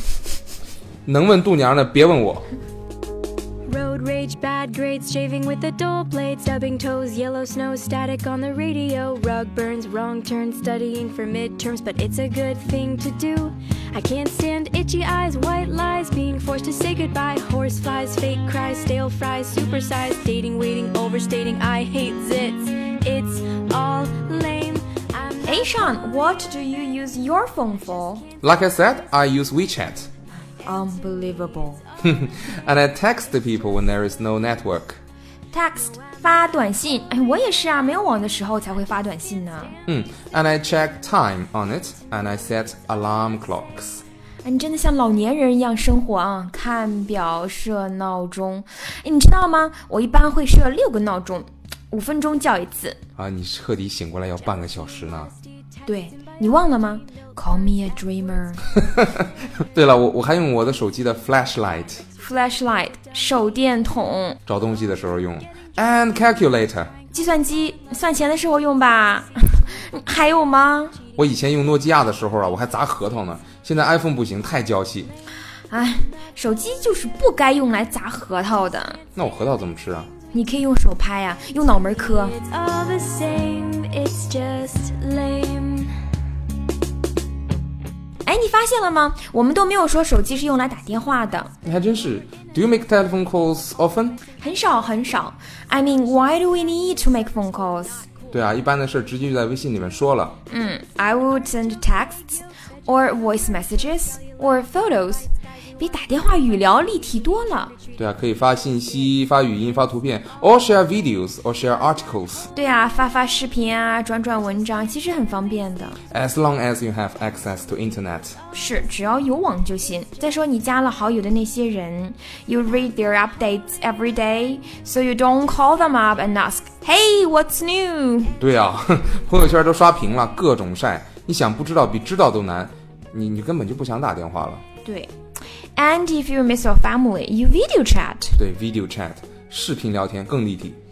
能问度娘的别问我。 Road rage, bad grades, shaving with a dull blade, stubbing toes, yellow snow, static on the radio, rug burns, wrong turn, studying for midterms, but it's a good thing to do. I can't stand itchy eyes, white lies, being forced to say goodbye, horse flies, fake cries, stale fries, supersized, dating, waiting, overstating, I hate zits. It's all lame. I'm not- Hey 哎 Sean, what do you use your phone for? Like I said, I use WeChat, Unbelievable. and I text the people when there is no network. Text 发短信，哎，我也是啊，没有网的时候才会发短信呢。 Hmm, and I check time on it, and I set alarm clocks. 哎，你真的像老年人一样生活啊！看表设闹钟，哎，你知道吗？我一般会设六个闹钟，五分钟叫一次。啊，Ah, 你彻底醒过来要半个小时呢。 对你忘了吗？Call me a dreamer。对了，我我还用我的手机的 flashlight Flashlight 手电筒，找东西的时候用，and calculator。计算机算钱的时候用吧。 还有吗？我以前用诺基亚的时候啊，我还砸核桃呢。现在 iPhone 不行，太娇气。哎，手机就是不该用来砸核桃的。那我核桃怎么吃啊？你可以用手拍呀、用脑门磕。 It's all the same, it's just lame. 哎，你发现了吗？我们都没有说手机是用来打电话的，你还真是。Do you make telephone calls often？很少很少。I mean, why do we need to make phone calls? 对啊，一般的事儿直接就在微信里面说了。嗯，I would send texts or voice messages or photos，比打电话语聊立体多了。对啊，可以发信息、发语音、发图片，or share videos or share articles 对啊，发发视频啊，转转文章，其实很方便的。 as long as you have access to internet。是，只要有网就行。再说你加了好友的那些人，you read their updates every day, so you don't call them up and ask, "Hey, what's new?" 对啊， 朋友圈都刷屏了，各种晒。你想不知道比知道都难，你你根本就不想打电话了。对，and if you miss your family, you video chat。对，video chat 视频聊天更立体。